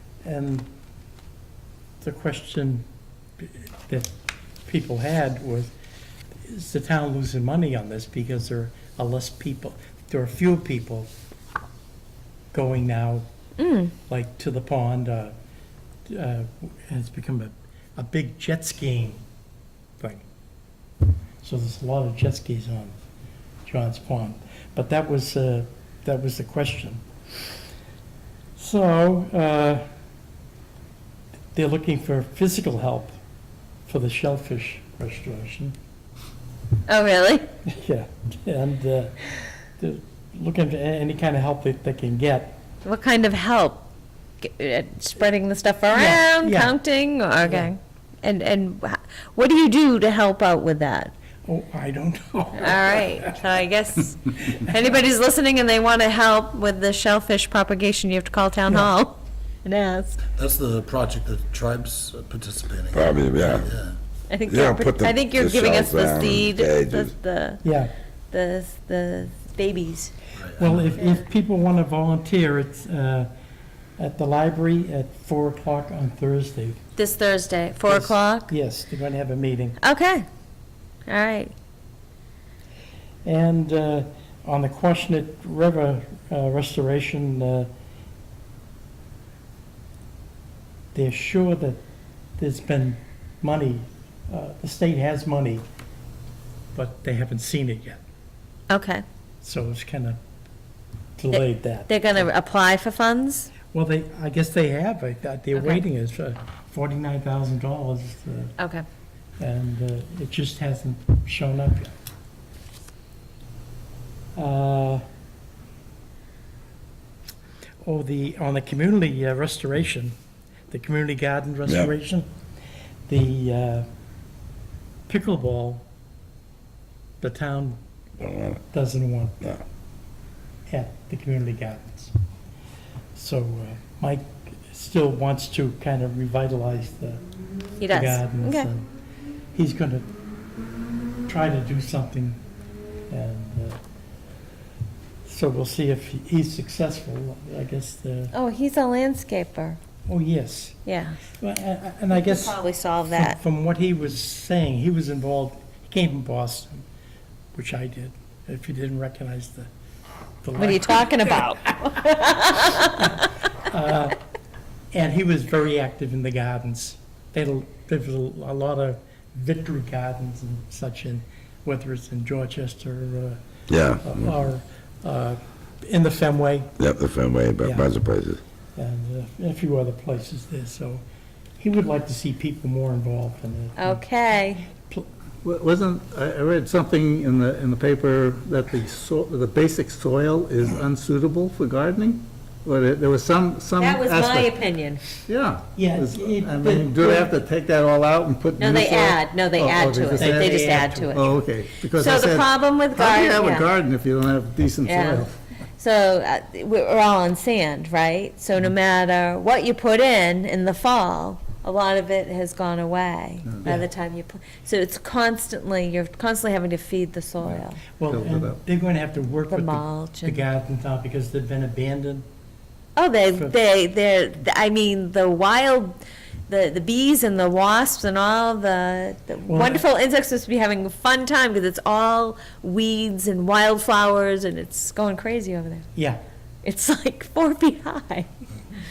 And the question that people had was, is the town losing money on this because there are less people, there are fewer people going now, like to the pond, uh, uh, and it's become a, a big jet skiing thing. So there's a lot of jet skis on John's Pond. But that was, uh, that was the question. So, uh, they're looking for physical help for the shellfish restoration. Oh, really? Yeah, and uh, they're looking for a- any kind of help that they can get. What kind of help? G- uh, Spreading the stuff Yeah, around, yeah. counting? Okay. And, and wha- what do you do to help out with that? Oh, I don't All know. right, so I guess anybody's listening and they want to help with the shellfish propagation, you have to call town Yeah. hall and ask. That's the project that tribes are participating in. Probably, yeah. Yeah. I think Yeah, you're, put the- I think you're the giving us the shells down, seed, the, cages. the, Yeah, the, the babies. right. well, if, if people want to volunteer, it's uh, at the library at four o'clock on Thursday. This Thursday, four Yes. o'clock? Yes, they're going to have a meeting. Okay, all right. And uh, on the Quashnet River uh, restoration, uh, they're sure that there's been money, uh, the state has money, but they haven't seen it yet. Okay, So it's kind of delayed that. they're gonna apply for funds? Well, they, I guess they have, I thought they're Okay. waiting, it's uh, $49,000, uh, Okay, and uh, it just hasn't shown up yet. Uh, Oh, the, on the community uh, restoration, the community garden restoration, the uh, pickleball, the town Don't want it, doesn't want no. at the community gardens. So uh, Mike still wants to kind of revitalize the the he does. gardens, Okay, and He's going to try to do something, and uh, so we'll see if he- he's successful, I guess, the, oh, he's a landscaper, oh, yes. yeah. Well, a- a- And I guess, Probably solve from- that. from what he was saying, he was involved, he came from Boston, which I did, if you didn't recognize the. the What are you language. talking about? And he was very active in the gardens. They had, a- there was a a lot of victory gardens and such in, whether it's in Dorchester Yeah, or, uh, or um, uh, in the Fenway yep, the Fenway, but Yeah. bunch of places. and uh, a few other places there. So he would like to see people more involved in it. Oh. Okay, Wa- Wasn't, I I read something in the, in the paper that the, so- the basic soil is unsuitable for gardening? Or there- there was some, some Um, that was my aspect? opinion. Yeah. Yeah, Was- it- I mean, do they have to take that all out and put new No, soil? they add, no, they Oh, oh, add they to it, just they add? just add to it. Oh, okay. Because I So the said, problem with How do you garden, have a yeah, garden if you don't have decent Yeah. soil? so uh, we're we're all on sand, right? So Mm-hmm. no matter what you put in in the fall, a lot of it has gone away Mm-hmm. by the time you, pl- so it's constantly, you're constantly having to feed the soil. Well, Build it and up. they're going to have to work The with the- mulch the and- garden town because they've been abandoned. Oh, they, For- they, they're, I mean, the wild, the, the bees and the wasps and all the, the Well, wonderful insects must be having a fun time because it's all weeds and wildflowers and it's going crazy over there. Yeah, It's like four feet high.